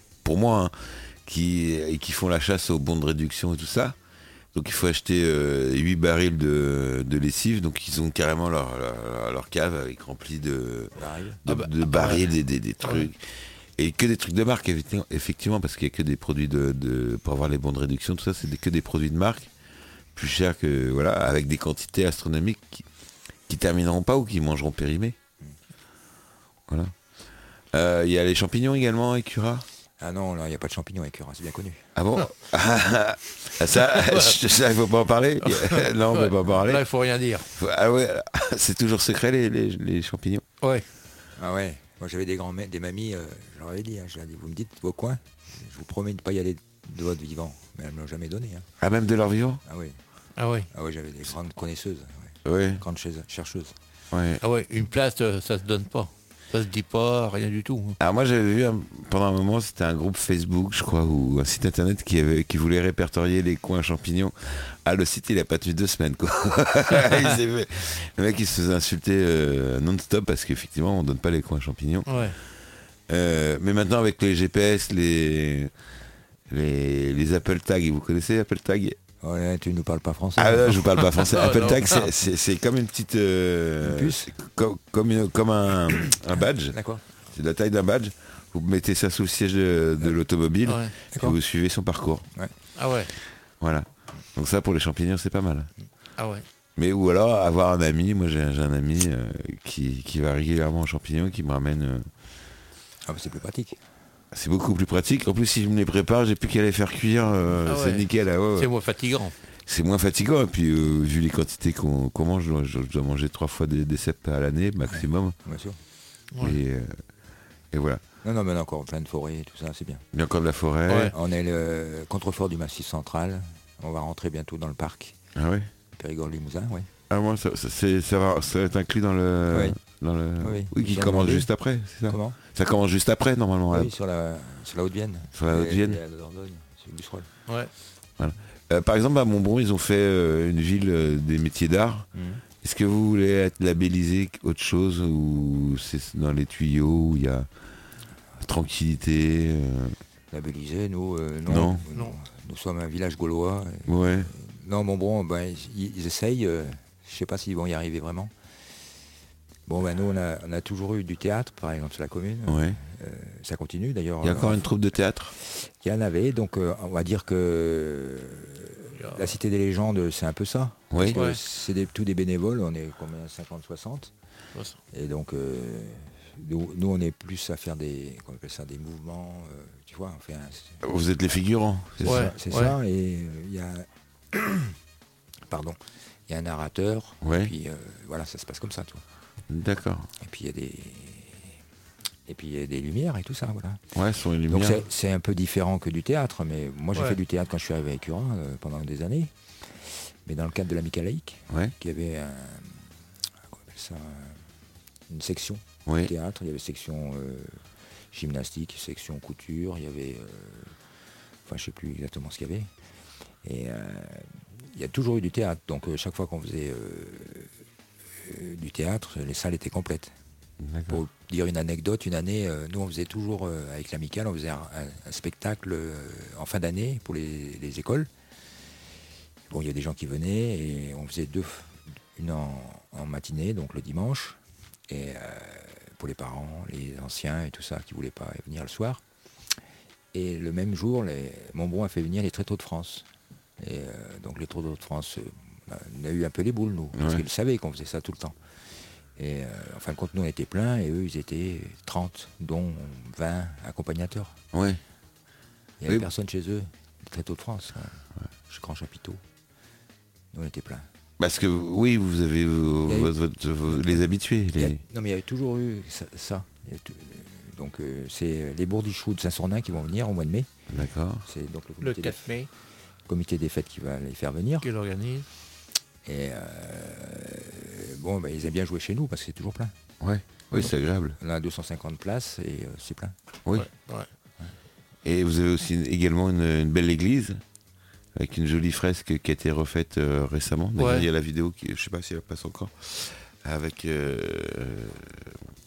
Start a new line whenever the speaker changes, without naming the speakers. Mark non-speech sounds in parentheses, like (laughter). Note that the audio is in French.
pour moi, hein, qui, et qui font la chasse aux bons de réduction et tout ça. Donc il faut acheter 8 barils de, de lessive. Donc ils ont carrément leur, leur, leur cave avec remplie de, de, de barils, des, des- des trucs. Et que des trucs de marque, effectivement- effectivement, parce qu'il n'y a que des produits de, de- Pour avoir les bons de réduction, tout ça, c'est des- que des produits de marque, plus chers que. Voilà, avec des quantités astronomiques qui, qui termineront pas ou qui mangeront périmé. Voilà. Euh, Il y a les champignons également, écura.
Ah non, là, il n'y a pas de champignons avec Cura, c'est bien connu.
Ah bon (laughs) Ah, Ça, ça, il faut pas en parler Non, on peut pas en
Là,
parler.
il faut rien dire.
Ah ouais, (laughs) c'est toujours secret les, les- les champignons.
Ouais.
Ah ouais, moi j'avais des grands-mères, des mamies, euh, je leur avais dit, hein, je leur ai dit, vous me dites vos coins, je vous promets de ne pas y aller de votre vivant, mais elles ne me l'ont jamais donné. hein.
Ah, même de leur vivant
Ah oui,
Ah ouais.
ah ouais, j'avais des grandes connaisseuses, ouais.
Oui.
grandes chaises- chercheuses.
Ouais.
Ah ouais. Une place, euh, ça se donne pas. Ça se dit pas, rien du tout.
Alors moi j'avais vu un- pendant un moment c'était un groupe Facebook je crois ou un site internet qui, avait, qui voulait répertorier les coins champignons. Ah le site il a pas tenu deux semaines quoi. (laughs) Il s'est fait- Le mec il se faisait insulter euh, non-stop parce qu'effectivement on donne pas les coins champignons.
Ouais.
Euh, mais maintenant avec les GPS, les, les, les Apple Tag, vous connaissez Apple Tag
Oh là, tu ne nous parles pas français. hein.
Ah non, je vous parle pas français.
Non,
Apple
non.
Tag, c'est- c'est c'est comme une petite... euh,
Une puce
comme, comme, une- comme un, un badge.
(laughs) D'accord.
C'est de la taille d'un badge. Vous mettez ça sous le siège de, de l'automobile
Ouais.
et vous suivez son parcours.
Ah ouais.
Voilà. Donc ça pour les champignons c'est pas mal.
Ah ouais.
Mais ou alors avoir un ami, moi j'ai j'ai un ami euh, qui, qui va régulièrement aux champignons, qui me ramène... euh,
Ah bah, c'est plus pratique.
C'est beaucoup plus pratique. En plus, si je me les prépare, j'ai plus qu'à les faire cuire. euh,
Ah
C'est
ouais.
nickel. ah ouais, ouais.
C'est moins fatigant.
C'est moins fatigant. Et puis, euh, vu les quantités qu'on qu'on mange, je dois- je, dois manger trois fois des, des cèpes à l'année, maximum.
Bien sûr.
Ouais.
Et, euh, et voilà.
Non, non, mais on a encore plein de forêts et tout ça, c'est bien.
Il y a encore de la forêt.
Ouais.
On est le contrefort du massif central, on va rentrer bientôt dans le parc,
Ah ouais
Périgord-Limousin, oui.
Ah, moi, ça, ça- c'est- ça va, ça va être inclus dans le.
Oui.
Dans le...
Oui.
qui
Bien
commence
demandé.
juste après, c'est ça
Comment
Ça commence juste après, normalement.
Oui, sur la, sur la Haute-Vienne.
Sur la
Et-
Haute-Vienne.
et La Dordogne, sur le Busserolles.
Ouais.
Euh, par exemple, à Montbron, ils ont fait euh, une ville euh, des métiers d'art.
Mhm.
Est-ce que vous voulez être labellisé autre chose ou c'est dans les tuyaux où il y a tranquillité euh,
Labellisé, nous, euh, non.
Non.
Nous, nous sommes un village gaulois.
Ouais.
Non, bon, bon, ben, ils, ils essayent. euh, je sais pas s'ils vont y arriver vraiment. Bon, ben, nous, on a, on a toujours eu du théâtre, par exemple, sur la commune.
Ouais.
Ça continue, d'ailleurs.
Il y a
euh,
encore une troupe de théâtre.
Il y en avait, donc euh, on va dire que euh, la Cité des légendes, c'est un peu ça.
Oui.
Parce que
Ouais.
C'est des- tous des bénévoles, on est combien 50, 60
60.
Et donc, euh, nous, nous, on est plus à faire des, qu'on appelle ça, des mouvements, euh, tu vois, on fait un-
Vous êtes les figurants. c'est
Ouais.
ça
C'est ça, et euh, il y a. (coughs) Pardon. Il y a un narrateur,
Ouais.
et puis euh, voilà, ça se passe comme ça, tu vois.
D'accord.
Et puis il y a des. Et puis il y a des lumières et tout ça, voilà.
Ouais, ce sont les
Donc
lumières.
c'est- c'est un peu différent que du théâtre, mais moi j'ai
Ouais.
fait du théâtre quand je suis arrivé à Curin pendant des années, mais dans le cadre de la Micalaïque,
Ouais.
qui avait un- comment on appelle ça, un- une section
Oui.
théâtre, il y avait section euh, gymnastique, section couture, il y avait. euh, enfin, je sais plus exactement ce qu'il y avait. Et euh, il y a toujours eu du théâtre. Donc, euh, chaque fois qu'on faisait euh, euh, du théâtre, les salles étaient complètes.
D'accord.
Pour dire une anecdote, une année, euh, nous, on faisait toujours, euh, avec l'amicale, on faisait un, un- un spectacle euh, en fin d'année pour les, les écoles. Bon, il y a des gens qui venaient et on faisait deux, f- une en, en matinée, donc le dimanche, et euh, pour les parents, les anciens et tout ça qui voulaient pas venir le soir. Et le même jour, les, Montbron a fait venir les tréteaux de France. Et euh, donc les tréteaux de France, euh, on a eu un peu les boules, nous, parce
Ouais.
qu'ils savaient qu'on faisait ça tout le temps. Et euh, en fin de compte, nous, on était plein et eux, ils étaient 30, dont 20 accompagnateurs.
Ouais.
Il n'y avait
Oui.
personne chez eux. Château de France, ouais. Je- Grand Chapiteau. Nous, on était plein.
Parce que oui, vous avez vos-
Il y a eu-
votre- votre- vos- les habitués.
Il y a-
les-
non, mais il y avait toujours eu ça. ça. Il y a tou- Donc, euh, c'est les bourdichoux de Saint-Sornin qui vont venir au mois de mai.
D'accord.
C'est donc le
Le
comité,
4 mai,
des, comité des fêtes qui va les faire venir.
qu'il organise.
Et euh, bon, bah, ils aiment bien jouer chez nous parce que c'est toujours plein.
Ouais. Oui, c'est agréable.
On a 250 places et euh, c'est plein.
Oui.
Ouais.
Et vous avez aussi également une, une belle église avec une jolie fresque qui a été refaite euh, récemment. D'ailleurs,
Ouais.
Il y a la vidéo qui, je sais pas si elle passe encore, avec euh,